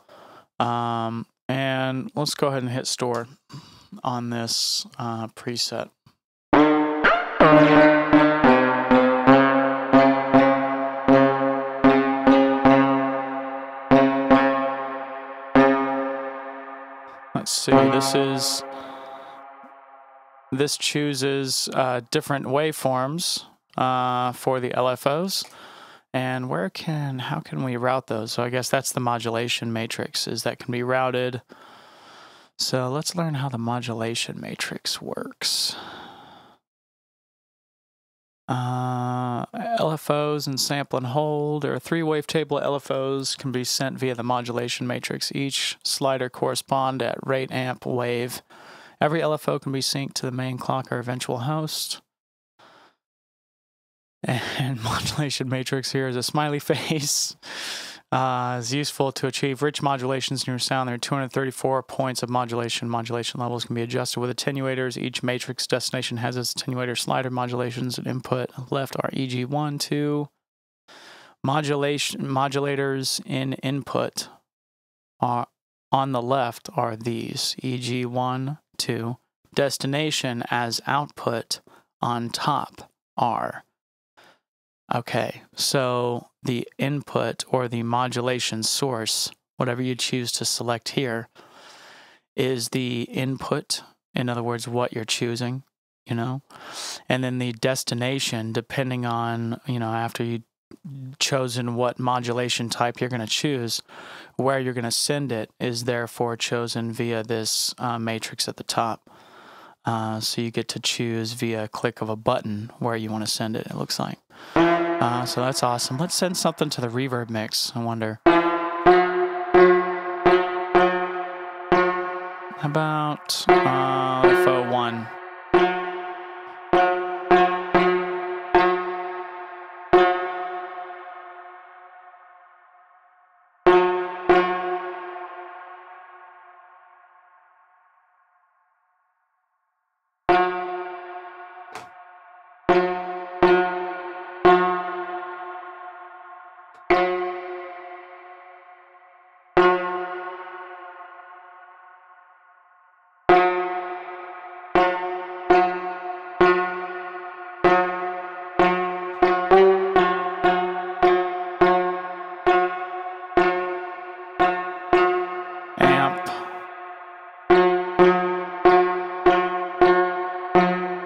Um, and let's go ahead and hit store on this uh, preset. See, this is, this chooses uh, different waveforms uh, for the LFOs. And where can, how can we route those? So I guess that's the modulation matrix, is that can be routed. So let's learn how the modulation matrix works. Uh, LFOs and sample and hold, or three wavetable LFOs can be sent via the modulation matrix. Each slider correspond at rate amp wave. Every LFO can be synced to the main clock or eventual host. And modulation matrix here is a smiley face. Uh, is useful to achieve rich modulations in your sound. There are 234 points of modulation. Modulation levels can be adjusted with attenuators. Each matrix destination has its attenuator slider modulations and input. Left are EG1, 2. Modulation modulators in input are on the left are these EG1, 2. Destination as output on top are Okay, so the input or the modulation source, whatever you choose to select here, is the input. In other words, what you're choosing, you know? And then the destination, depending on, you know, after you chosen what modulation type you're going to choose, where you're going to send it is therefore chosen via this uh, matrix at the top. Uh, so you get to choose via click of a button where you want to send it, it looks like. Uh, so that's awesome. Let's send something to the reverb mix, I wonder. How about uh, 1